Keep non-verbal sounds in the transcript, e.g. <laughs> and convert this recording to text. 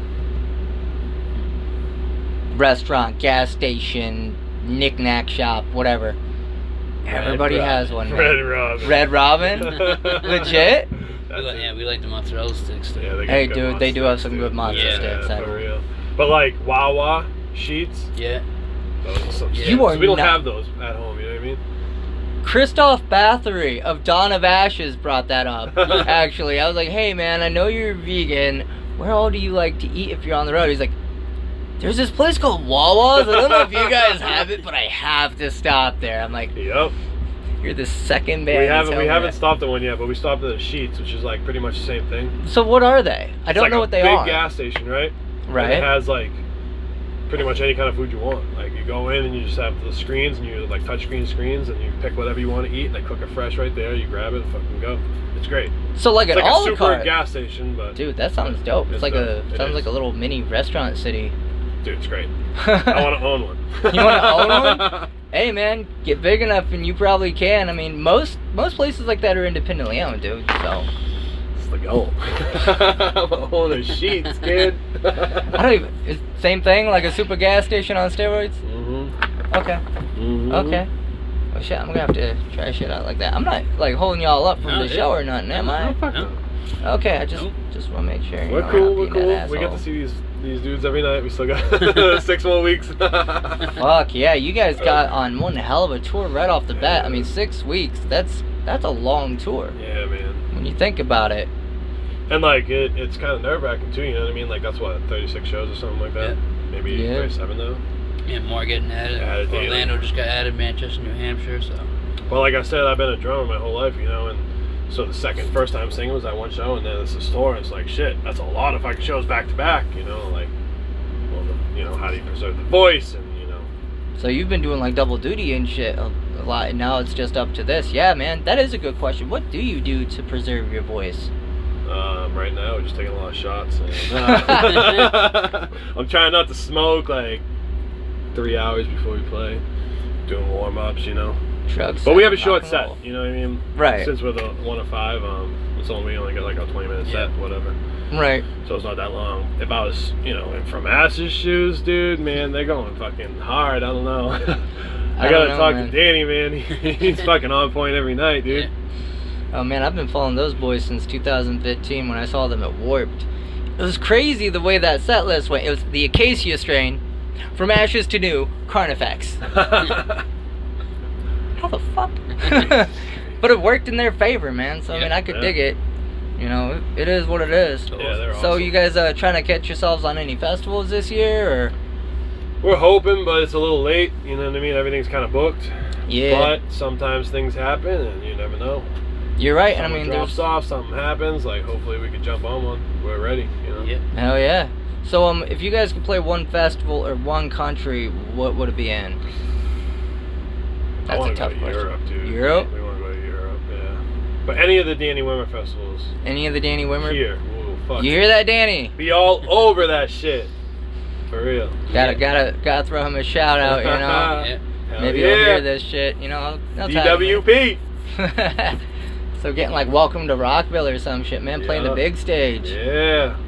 Restaurant, gas station, knickknack shop, whatever. Red Everybody Robin. has one. man. Red Robin. <laughs> Red Robin? Legit? We like, yeah, we like the mozzarella sticks. Too. Yeah, they got Hey, good dude, they do monster have some sticks, good dude. monster yeah, sticks, I for will. real. But like Wawa sheets, Yeah. those are some. You shit. are So we don't not- have those at home. You know what I mean? Christoph Bathory of Dawn of Ashes brought <laughs> that up. actually, I was like, "Hey, man, I know you're vegan. Where all do you like to eat if you're on the road?" He's like, "There's this place called Wawa's. I don't know if you guys have it, but I have to stop there." I'm like, Yep. "You're the second man." We to haven't tell we me haven't that." stopped at one yet, but we stopped at the sheets, which is like pretty much the same thing. So what are they? I It's don't like know a what they big are. gas station, right? And it right? has like pretty much any kind of food you want. Like you go in and you just have the screens and you like touch screen screens and you pick whatever you want to eat. They cook it fresh right there. You grab it and fucking go. It's great. So like It's an like a all super carte. gas station, but dude, Dude, that sounds dope. It's, It's like dope. a It sounds is. like a little mini restaurant city. <laughs> it's great. <laughs> I want to own one. You wanna <laughs> own one? Hey man, get big enough and you probably can. I mean, most most places like that are independently owned, dude. So That's the <laughs> goal. I'm a owner of oh. sheets, kid. I don't even. It's same thing, like a super gas station on steroids. Mm-hmm. Okay, okay. Well, shit, I'm gonna have to try shit out like that. I'm not like holding y'all up from No, the dude. show or nothing, <laughs> am I? fuck No. Okay, I just Nope. just want to make sure. you know, We're I'm cool. not We're being that cool. We get to asshole. see these these dudes every night. We still got <laughs> six more <laughs> weeks. Fuck yeah, you guys got on one hell of a tour right off the bat. I mean, six weeks. That's that's a long tour Yeah, man. when you think about it. And like it, it's kind of nerve wracking too. You know what I mean? Like that's what 36 shows or something like that. Maybe Yeah. 37 though. Yeah, more getting added. Added daily. Orlando just got added. Manchester, New Hampshire. So. Well, like I said, I've been a drummer my whole life, you know, and so the second first time singing was that one show, and then it's the store. It's like shit. That's a lot of fucking shows back to back, you know. Like, well, the, you know, how do you preserve the voice and you know. So you've been doing like double duty and shit a, a lot, and now it's just up to this. Yeah, man, that is a good question. What do you do to preserve your voice? Um, right now, we're just taking a lot of shots. <laughs> And, uh, <laughs> I'm trying not to smoke like three hours before we play, doing warm ups, you know. Drugs. But we have a sex, short rock and set, roll. you know what I mean? Right. Since we're the one of five, um, it's only we only got like a 20 minute Yeah. set, whatever. Right. So it's not that long. If I was, you know, in from Ash's shoes, dude, man, they're going fucking hard. I don't know. <laughs> I, gotta I don't know, talk to man. Danny, man. <laughs> He's fucking on point every night, dude. Oh man, I've been following those boys since 2015 when I saw them at Warped. It was crazy the way that set list went. It was the Acacia strain, from ashes to new, Carnifex. How the <laughs> fuck? <laughs> but it worked in their favor, man. So I mean, Yeah, I could yeah. dig it. You know, it is what it is. Yeah, they're So awesome. you guys uh, trying to catch yourselves on any festivals this year, or <laughs> We're hoping, but it's a little late. You know what I mean? Everything's kind of booked. yeah, But sometimes things happen, and you never know. you're right. And I Someone mean, drops there's off, something happens. Like hopefully we could jump on one. We're ready. You know. Yep. hell yeah. So um, if you guys could play one festival or one country, what would it be in? I That's wanna a go tough to question. Europe, dude. Europe? We want to go to Europe, yeah. But any of the Danny Wimmer festivals Any of the Danny Wimmer? here, ooh, fuck, You hear that, Danny? be all over that shit, for real. Gotta Yeah. gotta gotta throw him a shout out. You know, Uh, yeah. <laughs> Hell maybe yeah. he'll hear this shit. You know, I'll, I'll tag him. DWP. <laughs> so getting like welcome to Rockville or some shit, man, playing the Yeah. big stage. Yeah.